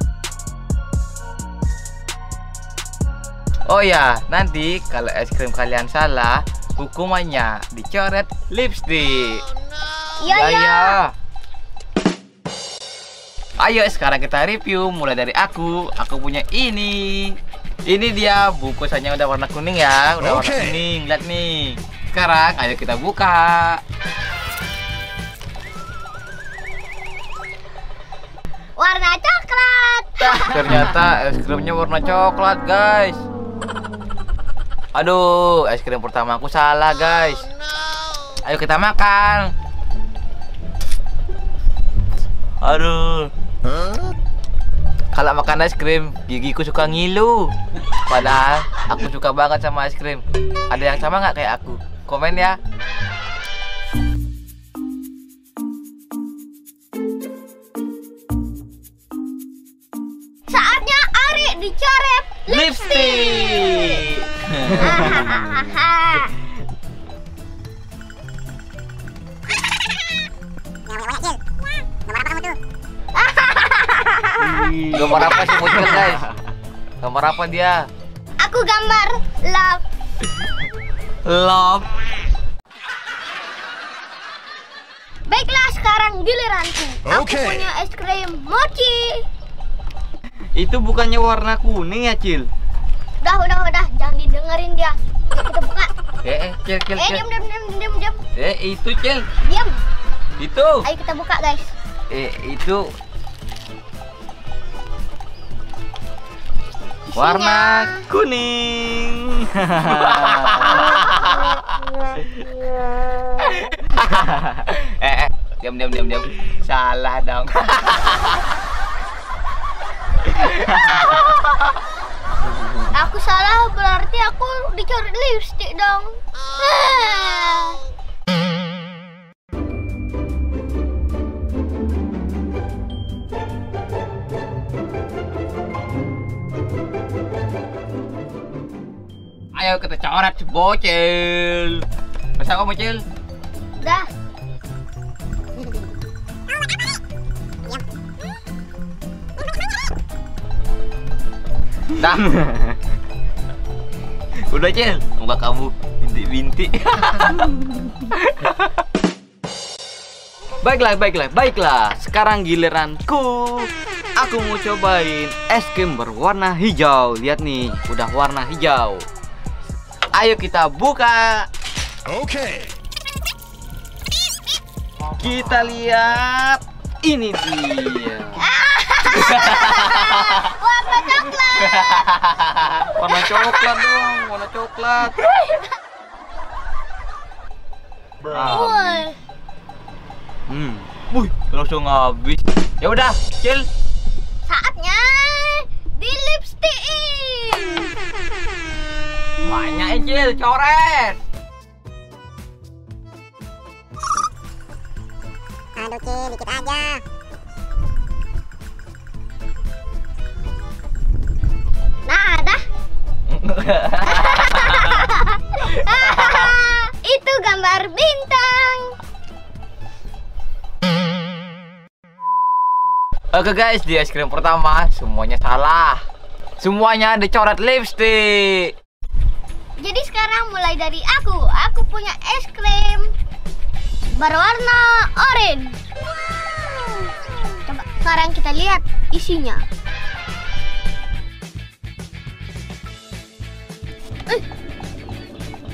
Oh ya, nanti kalau es krim kalian salah, hukumannya dicoret lipstick. Iya Ya, iya ya. Ayo sekarang kita review mulai dari aku. Aku punya ini. Ini dia bungkusannya udah warna kuning ya, udah warna kuning. Lihat nih. Sekarang ayo kita buka. Warna coklat Ternyata es krimnya warna coklat, guys. Aduh, es krim pertama aku salah, guys. Ayo kita makan. Aduh. Kalau makan es krim, gigiku suka ngilu. Padahal aku suka banget sama es krim. Ada yang sama nggak kayak aku? Komen ya. Saatnya Ari dicoret Lipstick. Gambar apa sih muncul, guys? Gambar apa dia? Aku gambar love Love. Baiklah sekarang giliranku Aku punya es krim mochi Itu bukannya warna kuning ya, Cil? Udah udah udah jangan didengerin dia Ayo kita buka Eh, eh, cil, cil, Eh diam diam diam diam diam Eh, itu, cil. Diam Itu. Ayo kita buka guys Eh, itu warna kuning. eh, eh, diam diam diam diam. Salah dong. Aku salah berarti aku dicoret lipstick dong. Ayo kita coret bocil. Masa kamu bocil? Dah. Dah. Udah cil, muka kamu bintik-bintik. Baiklah, baiklah, baiklah. Sekarang giliranku. Aku mau cobain es krim berwarna hijau. Lihat nih, udah warna hijau. Ayo kita buka. Okay. Kita lihat. Ini dia. Warna coklat. warna coklat dong, warna coklat. Woi. Hmm. Wih, langsung habis. Ya udah, cil. Saatnya di lipstickin. Banyak ya, cil, coret. Aduh Ci, dikit aja. Nah, dah. Itu gambar bintang. Oke guys, di es krim pertama semuanya salah. Semuanya dicoret lipstick. Jadi sekarang mulai dari aku. Aku punya es krim berwarna oranye. Coba sekarang kita lihat isinya. Eh.